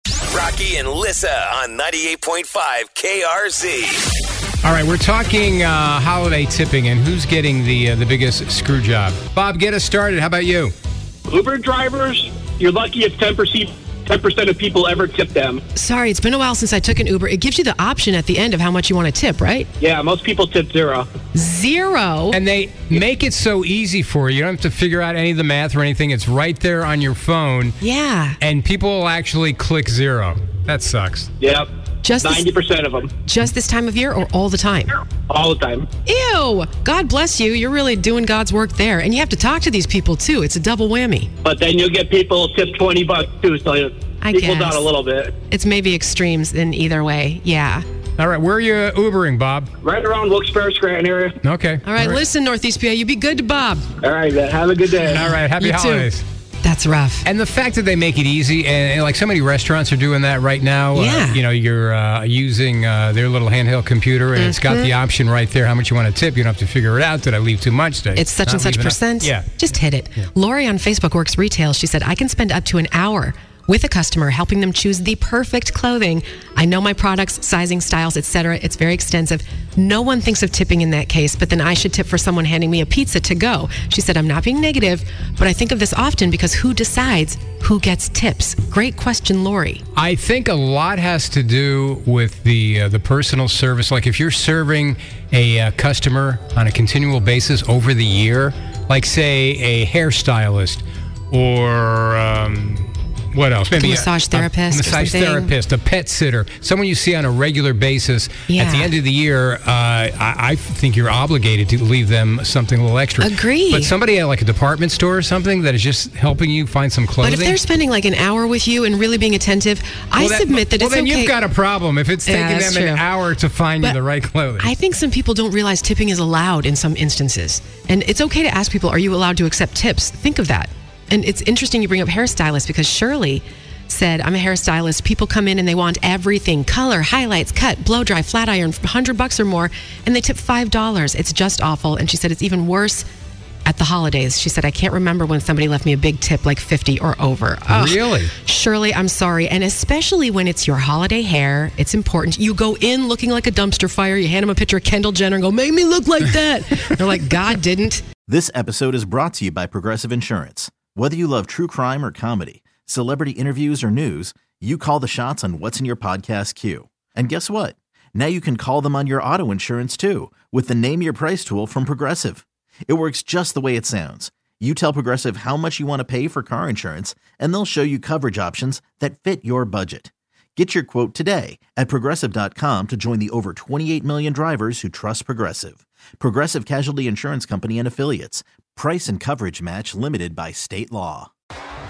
Rocky and Lissa on 98.5 KRZ. All right, we're talking uh, holiday tipping and who's getting the uh, the biggest screw job. Bob, get us started. How about you? Uber drivers, you're lucky if 10%, 10% of people ever tip them. Sorry, it's been a while since I took an Uber. It gives you the option at the end of how much you want to tip, right? Yeah, most people tip zero. Zero. And they make it so easy for you. You don't have to figure out any of the math or anything. It's right there on your phone, yeah. and people will actually click zero. That sucks. Yep. Just 90% of them. just this time of year or all the time? All the time. Ew. God bless you. You're really doing God's work there. And you have to talk to these people too. It's a double whammy. But then you'll get people tip 20 bucks too, so it I equals guess. out a little bit. It's maybe extremes in either way. Yeah. All right, where are you Ubering, Bob? Right around Wilkes-Barre, Scranton area. Okay. All right, listen, Northeast PA, you be good to Bob. All right, man. Have a good day. All right, happy You too. That's rough. And the fact that they make it easy, and, and like so many restaurants are doing that right now. Yeah. Uh, you know, you're uh, using uh, their little handheld computer, and it's got Mm-hmm. the option right there how much you want to tip. You don't have to figure it out. Did I leave too much? Did It's such and such enough? percent. Yeah. Just hit it. Lori on Facebook works retail. She said, I can spend up to an hour with a customer helping them choose the perfect clothing. I know my products, sizing, styles, etc. It's very extensive. No one thinks of tipping in that case, but then I should tip for someone handing me a pizza to go. She said, I'm not being negative, but I think of this often because who decides who gets tips? Great question, Lori. I think a lot has to do with the uh, the personal service. Like if you're serving a uh, customer on a continual basis over the year, like say a hairstylist or um, what else? Maybe massage therapist or massage therapist, a pet sitter, someone you see on a regular basis. Yeah. At the end of the year, uh, I, I think you're obligated to leave them something a little extra. Agree. But somebody at like a department store or something that is just helping you find some clothing. But if they're spending like an hour with you and really being attentive, I Well, submit that well, it's then okay. you've got a problem if it's taking that's them an hour to find you the right clothing. I think some people don't realize tipping is allowed in some instances. And it's okay to ask people, are you allowed to accept tips? Think of that. And it's interesting you bring up hairstylists because Shirley said, I'm a hairstylist. People come in and they want everything color, highlights, cut, blow dry, flat iron, 100 bucks or more, and they tip $5. It's just awful. And she said, it's even worse at the holidays. She said, I can't remember when somebody left me a big tip like 50 or over. Ugh. Really? Shirley, I'm sorry. And especially when it's your holiday hair, it's important. You go in looking like a dumpster fire. You hand them a picture of Kendall Jenner and go, make me look like that. They're like, God didn't. This episode is brought to you by Progressive Insurance. Whether you love true crime or comedy, celebrity interviews or news, you call the shots on what's in your podcast queue. And guess what? Now you can call them on your auto insurance too with the Name Your Price tool from Progressive. It works just the way it sounds. You tell Progressive how much you want to pay for car insurance, and they'll show you coverage options that fit your budget. Get your quote today at progressive.com to join the over 28 million drivers who trust Progressive. Progressive Casualty Insurance Company and Affiliates. Price and coverage match limited by state law.